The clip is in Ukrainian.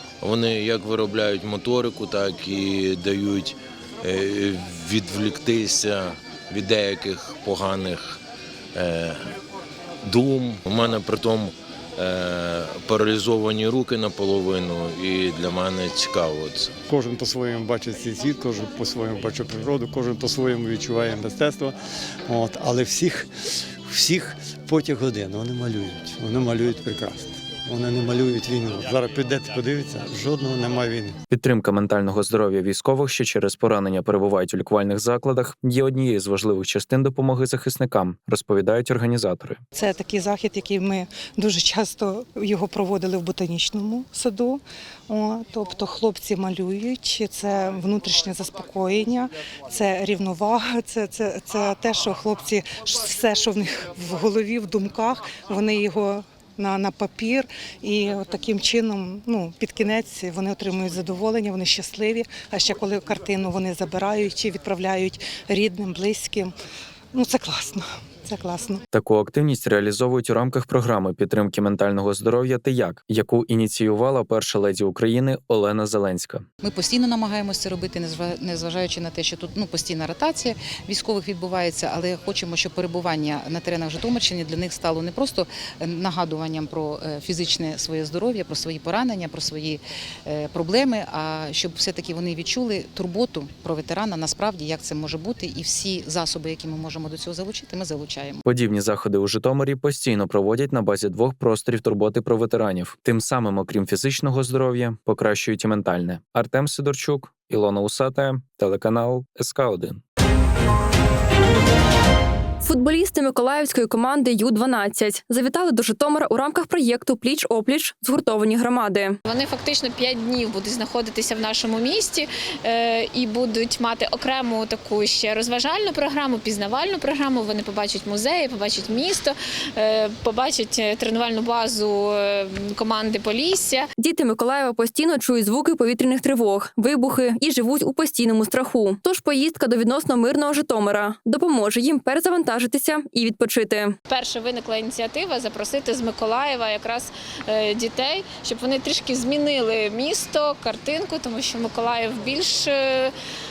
Вони як виробляють моторику, так і дають е, відвліктися від деяких поганих е, дум. У мене притом е, паралізовані руки наполовину, і для мене цікаво це. Кожен по-своєму бачить цей світ, кожен по-своєму бачить природу, кожен по-своєму відчуває мистецтво. От, але всіх, всіх потяг один, вони малюють. Вони малюють прекрасно. Вони не малюють війну. Зараз підете, подивіться, жодного немає війни. Підтримка ментального здоров'я військових, що через поранення перебувають у лікувальних закладах, є однією з важливих частин допомоги захисникам, розповідають організатори. Це такий захід, який ми дуже часто його проводили в ботанічному саду. О, тобто хлопці малюють, це внутрішнє заспокоєння, це рівновага, це, це, це те, що хлопці все, що в них в голові, в думках, вони його. На, на папір, і от таким чином, ну під кінець вони отримують задоволення, вони щасливі. А ще коли картину вони забирають чи відправляють рідним, близьким. Ну це класно. Це класно. Таку активність реалізовують у рамках програми підтримки ментального здоров'я «Ти як», яку ініціювала перша леді України Олена Зеленська. Ми постійно намагаємося це робити, незва- незважаючи на те, що тут ну постійна ротація військових відбувається, але хочемо, щоб перебування на теренах Житомирщини для них стало не просто е, нагадуванням про е, фізичне своє здоров'я, про свої поранення, про свої е, проблеми. А щоб все-таки вони відчули турботу про ветерана, насправді як це може бути, і всі засоби, які ми можемо до цього залучити, ми залучаємо. Подібні заходи у Житомирі постійно проводять на базі двох просторів турботи про ветеранів. Тим самим, окрім фізичного здоров'я, покращують і ментальне. Артем Сидорчук, Ілона Усата, телеканал СК 1 Футболісти миколаївської команди Ю-12 завітали до Житомира у рамках проєкту Пліч опліч згуртовані громади. Вони фактично 5 днів будуть знаходитися в нашому місті е, і будуть мати окрему таку ще розважальну програму, пізнавальну програму. Вони побачать музеї, побачать місто, е, побачать е, тренувальну базу команди Полісся. Діти Миколаєва постійно чують звуки повітряних тривог, вибухи і живуть у постійному страху. Тож поїздка до відносно мирного Житомира допоможе їм перезавантажитися і відпочити. Перша виникла ініціатива запросити з Миколаєва якраз е, дітей, щоб вони трішки змінили місто, картинку, тому що Миколаїв більш е,